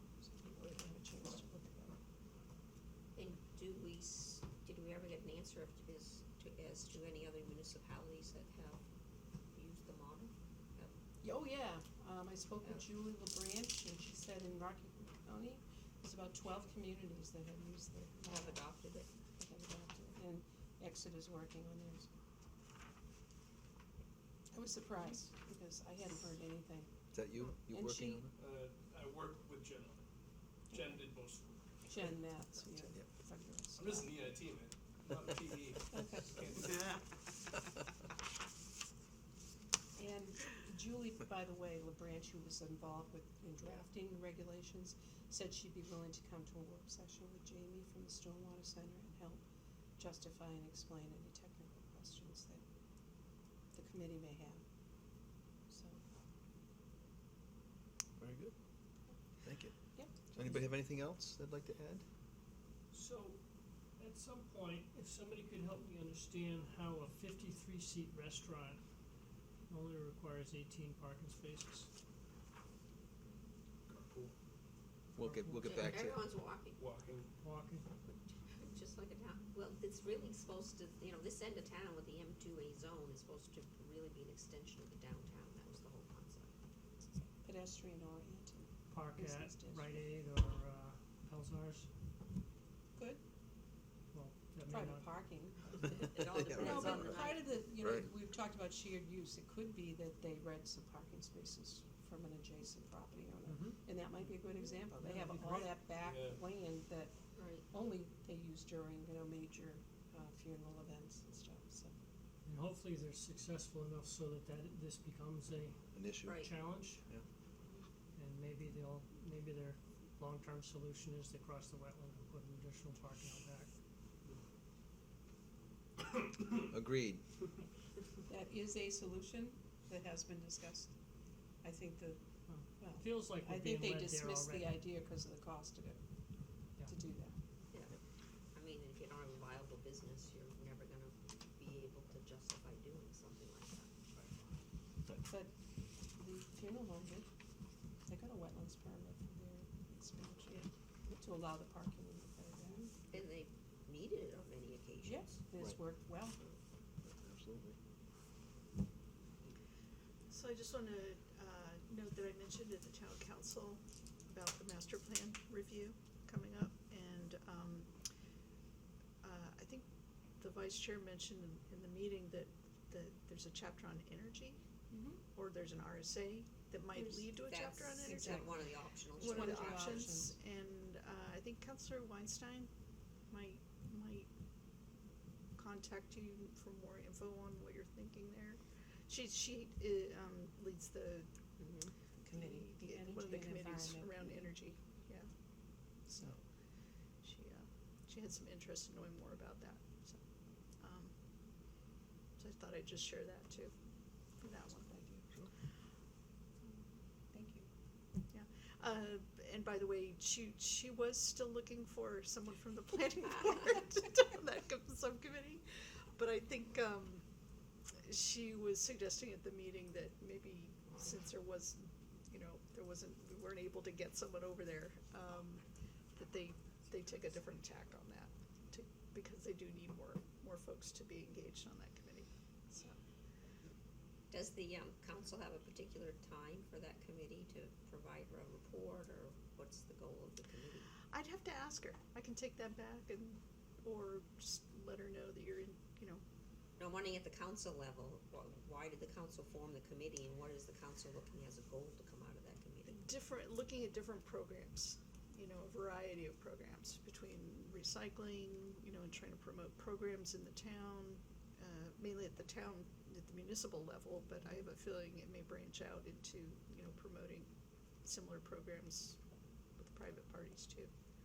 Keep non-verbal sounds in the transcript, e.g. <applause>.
answer if- is to, as to any other municipalities that have used the model? Have- Yeah, Oh, yeah, um, I spoke with Julie LaBranch, and she said in Rocky County, there's about twelve communities that have used the model, Have adopted it? that have adopted it, and Exeter is working on theirs. I was surprised, because I hadn't heard anything. Is that you? You And working she- on it? Uh, I worked with Jen on it. Jen did most of the work. Jen Matz, yeah. Yep. I'm just E an EIT, man. I'm not a <laughs> <laughs> PE. Okay. Can't do that. And Julie, by the way, LaBranch, who was involved with, in drafting the regulations, said she'd be willing to come to a work session with Jamie from the Stormwater Center and help justify and explain any technical questions that the committee may have. So, Very good. Thank you. Yep. Does anybody have anything else they'd like to add? So, at some point, if somebody could help me understand how a fifty-three seat restaurant only requires eighteen parking spaces. Carpool, We'll get, we'll get back to you. Everyone's walking, <laughs> walking. Walking, just like a town, well, it's really supposed to, you know, this end of town with the M two A zone is supposed to really be an extension of the downtown, that was the whole concept. pedestrian oriented. park at Business district. Rite Aid or, uh, Pelsars, Good. well, that may Private not, parking. <laughs> <laughs> It all Yeah, No, depends right. but on the part night. of the, you know, Right. we've talked about shared use, it could be that they rent some parking spaces from an adjacent property owner. Mhm. And that might be a good example, they Yeah, have that'd be all great. that back Yeah. land that Right, only they use during, you know, major uh, funeral events and stuff, so. and hopefully they're successful enough so that that, this becomes a An issue. Right. challenge. Yeah. And maybe they'll, maybe their long-term solution is to cross the wetland and put an additional parking out back. Agreed. That is a solution that has been discussed. I think the, well, Feels like I we're being think they led there dismissed the already. idea because of the cost of it, Yeah. to do that. yeah, I mean, if you don't have a viable business, you're never gonna be able to justify doing something like that. But the funeral home did, they got a wetlands permit for their expansion, to allow the parking in the playground. And they needed it on many occasions. Yes, it's Right. worked well. Absolutely. So I just want to uh, note that I mentioned at the town council about the master plan review coming up, and um, uh, I think the vice chair mentioned in- in the meeting that, that there's a chapter on energy, or there's an RSA that might There's- lead to a chapter on That's energy. exact- one of the optional. It's One of the strategies. options, and uh, I think Counselor Weinstein might, might contact you for more info on what you're thinking there. She, she uh, um, leads the Mhm. Committee, the energy the and committees environment. around energy, yeah. So, Yeah. she, uh, she had some interest in knowing more about that, so, um, so I thought I'd just share that too, for that one. Thank you. Uh, and by the way, she, she was still looking for someone from the planning <laughs> board on that co- subcommittee, but I think, um, she was suggesting at the meeting that maybe since there was, you know, there wasn't, we weren't able to get someone over there, um, that they, they took a different tack on that, to, because they do need more, more folks to be engaged on that committee, so. Does the, um, council have a particular time for that committee to provide a report, or what's the goal of the committee? I'd have to ask her. I can take that back and, or just let her know that you're in, you know, No, I'm wondering at the council level, wh- why did the council form the committee, and what is the council looking as a goal to come out of that committee? different, looking at different programs, you know, a variety of programs between recycling, you know, and trying to promote programs in the town, uh, mainly at the town, at the municipal level, but I have a feeling it may branch out into, you know, promoting similar programs with private parties too.